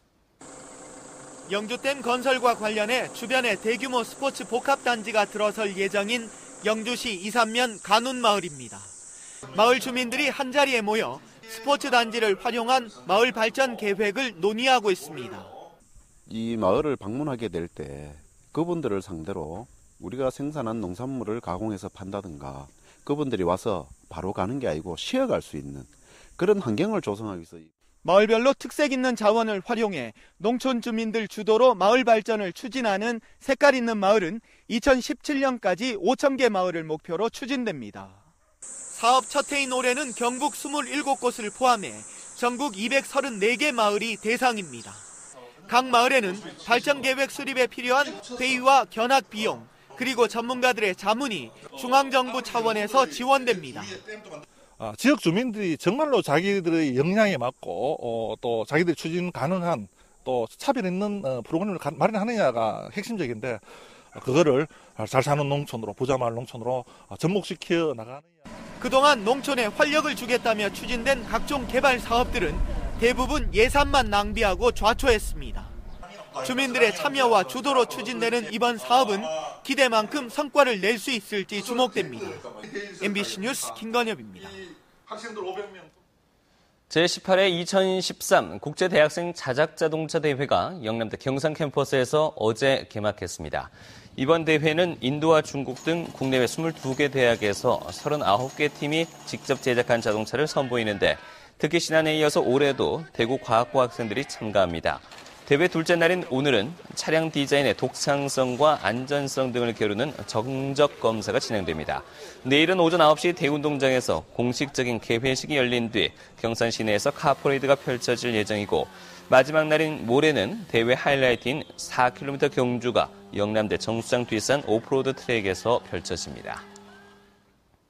영주댐 건설과 관련해 주변에 대규모 스포츠 복합단지가 들어설 예정인 영주시 이산면 간운마을입니다. 마을 주민들이 한자리에 모여 스포츠 단지를 활용한 마을 발전 계획을 논의하고 있습니다. 이 마을을 방문하게 될 때 그분들을 상대로 우리가 생산한 농산물을 가공해서 판다든가 그분들이 와서 바로 가는 게 아니고 쉬어갈 수 있는 그런 환경을 조성하기 위해서 마을별로 특색 있는 자원을 활용해 농촌 주민들 주도로 마을 발전을 추진하는 색깔 있는 마을은 2017년까지 5,000개 마을을 목표로 추진됩니다. 사업 첫 해인 올해는 경북 27곳을 포함해 전국 234개 마을이 대상입니다. 각 마을에는 발전 계획 수립에 필요한 회의와 견학 비용, 그리고 전문가들의 자문이 중앙정부 차원에서 지원됩니다. 아, 지역 주민들이 정말로 자기들의 역량에 맞고 어, 또 자기들이 추진 가능한 또 차별 있는 어, 프로그램을 가, 마련하느냐가 핵심적인데 어, 그거를 잘 사는 농촌으로 부자 마을 농촌으로 어, 접목시켜 나가는 그동안 농촌에 활력을 주겠다며 추진된 각종 개발 사업들은 대부분 예산만 낭비하고 좌초했습니다. 주민들의 참여와 주도로 추진되는 이번 사업은 기대만큼 성과를 낼 수 있을지 주목됩니다. MBC 뉴스 김건엽입니다. 제18회 2013 국제대학생 자작자동차 대회가 영남대 경산 캠퍼스에서 어제 개막했습니다. 이번 대회는 인도와 중국 등 국내외 22개 대학에서 39개 팀이 직접 제작한 자동차를 선보이는데 특히 지난해에 이어서 올해도 대구 과학고 학생들이 참가합니다. 대회 둘째 날인 오늘은 차량 디자인의 독창성과 안전성 등을 겨루는 정적 검사가 진행됩니다. 내일은 오전 9시 대운동장에서 공식적인 개회식이 열린 뒤 경산 시내에서 카퍼레이드가 펼쳐질 예정이고 마지막 날인 모레는 대회 하이라이트인 4km 경주가 영남대 정수장 뒷산 오프로드 트랙에서 펼쳐집니다.